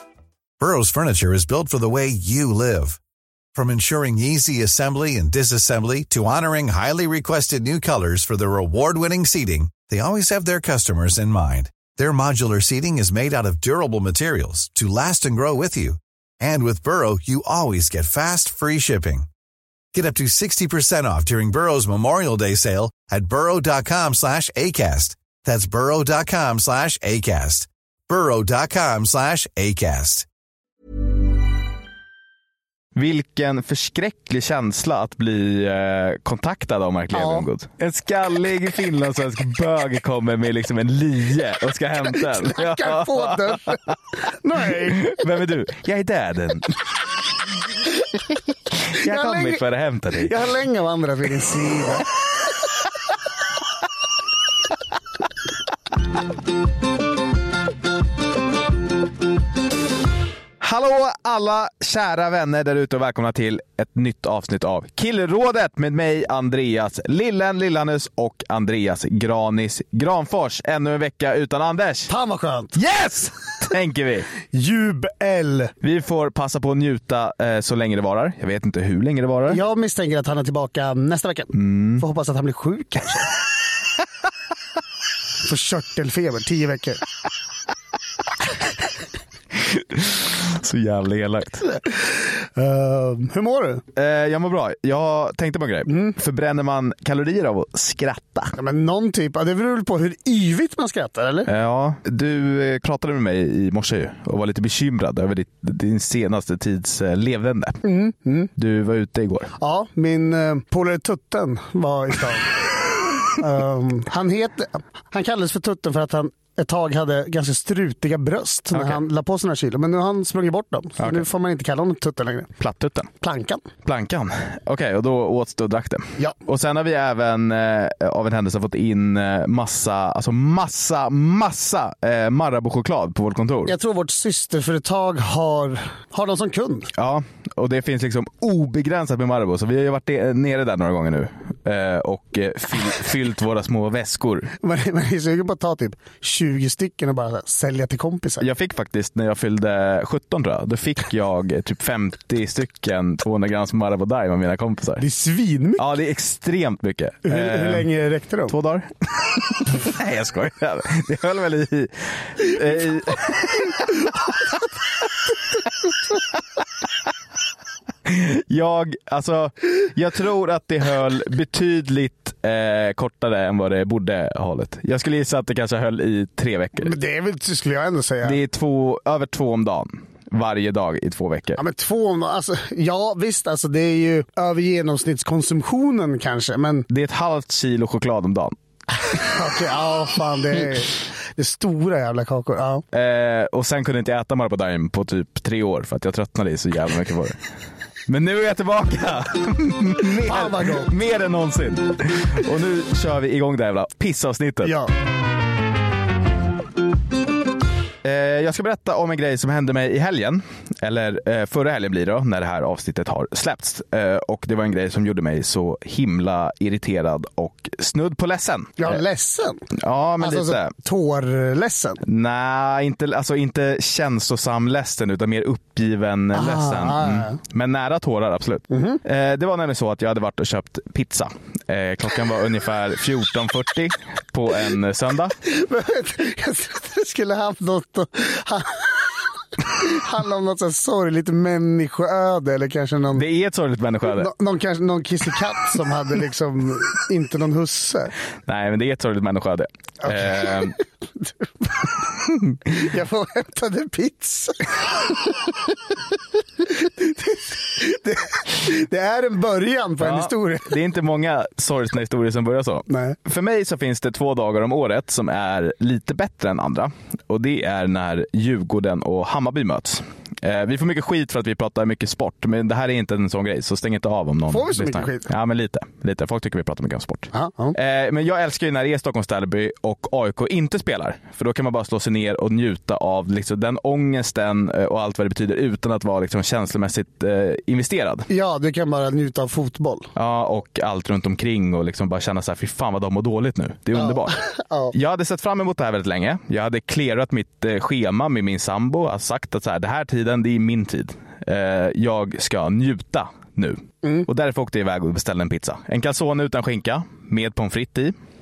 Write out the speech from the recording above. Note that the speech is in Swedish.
Burrow's furniture is built for the way you live. From ensuring easy assembly and disassembly to honoring highly requested new colors for their award-winning seating, they always have their customers in mind. Their modular seating is made out of durable materials to last and grow with you. And with Burrow, you always get fast, free shipping. Get up to 60% off during Burrow's Memorial Day sale at burrow.com slash ACAST. That's burrow.com slash ACAST. burrow.com slash ACAST. Vilken förskräcklig känsla att bli eh, kontaktad av Mark Levengood. En skallig finlandssvensk bög kommer med liksom en lie och ska hämta en. Knackar på den. Nej, Vem är du? Jag är döden. Jag Jag kommer lägger- för att hämta dig. jag har länge vandrat vid din sida. Hallå alla kära vänner där ute och välkomna till ett nytt avsnitt av Killrådet med mig Andreas Lillen Lillanus och Andreas Granis Granfors. Ännu en vecka utan Anders. Fan vad skönt. Yes! Tänker vi. Jubel. Vi får passa på att njuta eh, så länge det varar. Jag vet inte hur länge det varar. Jag misstänker att han är tillbaka nästa vecka. Får hoppas att han blir sjuk kanske. Får körtelfeber, tio veckor. Så jävla elakt. Eh, hur mår du? Eh, jag mår bra. Jag tänkte på en grej. Förbränner man kalorier av att skratta? Ja, men någon typ, ja, det beror väl på hur yvigt man skrattar eller? Ja, du eh, pratade med mig i morse ju och var lite bekymrad över ditt, din senaste tids eh, levande. Du var ute igår. Ja, min eh, polare Tutten var i stan. Ehm, han, heter, han kallades för Tutten för att han ett tag hade ganska strutiga bröst när Okej. han la på sina kilo. Men nu har han sprungit bort dem. Så Okej. nu får man inte kalla honom Tutten längre. Plattutten. Plankan. Plankan. Okej, och då åts det och drack det. Ja. Och sen har vi även eh, av en händelse fått in eh, massa, alltså massa, massa eh, Marabou-choklad på vårt kontor. Jag tror vårt systerföretag har, har någon som kund. Ja, och det finns liksom obegränsat med Marabou. Så vi har ju varit de- nere där några gånger nu eh, och eh, fyll, fyllt våra små väskor. Man är, man är sugen på att ta typ 20 stycken och bara så här, sälja till kompisar. Jag fick faktiskt, när jag fyllde 17 tror jag, då fick jag typ 50 stycken 200 grams Marabou Daim av mina kompisar. Det är svinmycket. Ja, det är extremt mycket. Hur, hur Eh, länge räckte de? Två dagar? Nej, jag skojar. Det höll väl i... eh, i... Jag, alltså, jag tror att det höll betydligt eh, kortare än vad det borde ha hållit. Jag skulle gissa att det kanske höll i tre veckor. Men det är väl, det skulle jag ändå säga. Det är två, över två om dagen. Varje dag i två veckor. Ja, men två om alltså, Ja, visst. Alltså, det är ju över genomsnittskonsumtionen kanske. Men Det är ett halvt kilo choklad om dagen. okej, ja, fan. Det är, det är stora jävla kakor. Ja. Eh, och sen kunde inte jag äta Marabou Daim på typ tre år för att jag tröttnade i så jävla mycket på det. Men nu är jag tillbaka! Fan vad gott. mer, mer än någonsin. Och nu kör vi igång det här jävla pissavsnittet. Ja. Eh, jag ska berätta om en grej som hände mig i helgen. Eller eh, förra helgen blir det då, när det här avsnittet har släppts. Eh, och det var en grej som gjorde mig så himla irriterad och snudd på ledsen. Jag är Eh, ledsen. ja men alltså, lite. så tårledsen. Nej, inte, alltså inte känslosam ledsen utan mer uppgiven Ah, ledsen. ah, Mhm. Mm. ja. Men nära tårar absolut. Eh, det var nämligen så att jag hade varit och köpt pizza. Eh, klockan var ungefär 14.40 på en eh, söndag. Men vet, Jag trodde det skulle ha haft något att- ha- handla om något så här sorgligt människoöde eller kanske någon, Det är ett sorgligt människoöde. nå- någon, kanske, någon kissekatt som hade liksom inte någon husse. Nej, men det är ett sorgligt människoöde. Eh, Jag får hämtade pizza. Det, det, det är en början på en ja, historia. Det är inte många sorgsna historier som börjar så. Nej. För mig så finns det två dagar om året som är lite bättre än andra. Och det är när Djurgården och Hammarby möts. Eh, vi får mycket skit för att vi pratar mycket sport, men det här är inte en sån grej, så stäng inte av om någon Får vi så lyssnar. mycket skit? Ja, men lite, lite. Folk tycker vi pratar mycket om sport. Ja, ja. Eh, men jag älskar ju när det är Stockholms derby och AIK inte spelar. För då kan man bara slå sig ner och njuta av liksom, den ångesten eh, och allt vad det betyder utan att vara liksom, känslomässigt eh, investerad. ja, du kan bara njuta av fotboll. Ja, och allt runt omkring och liksom bara känna så här, fy fan vad de mår dåligt nu. Det är underbart. Ja. Jag hade sett fram emot det här väldigt länge. Jag hade clearat mitt eh, schema med min sambo och sagt att så här, det här tiden, det är min tid. Eh, jag ska njuta nu. Mm. Och därför åkte jag iväg och beställde en pizza. En calzone utan skinka, med pommes frites i. Eh.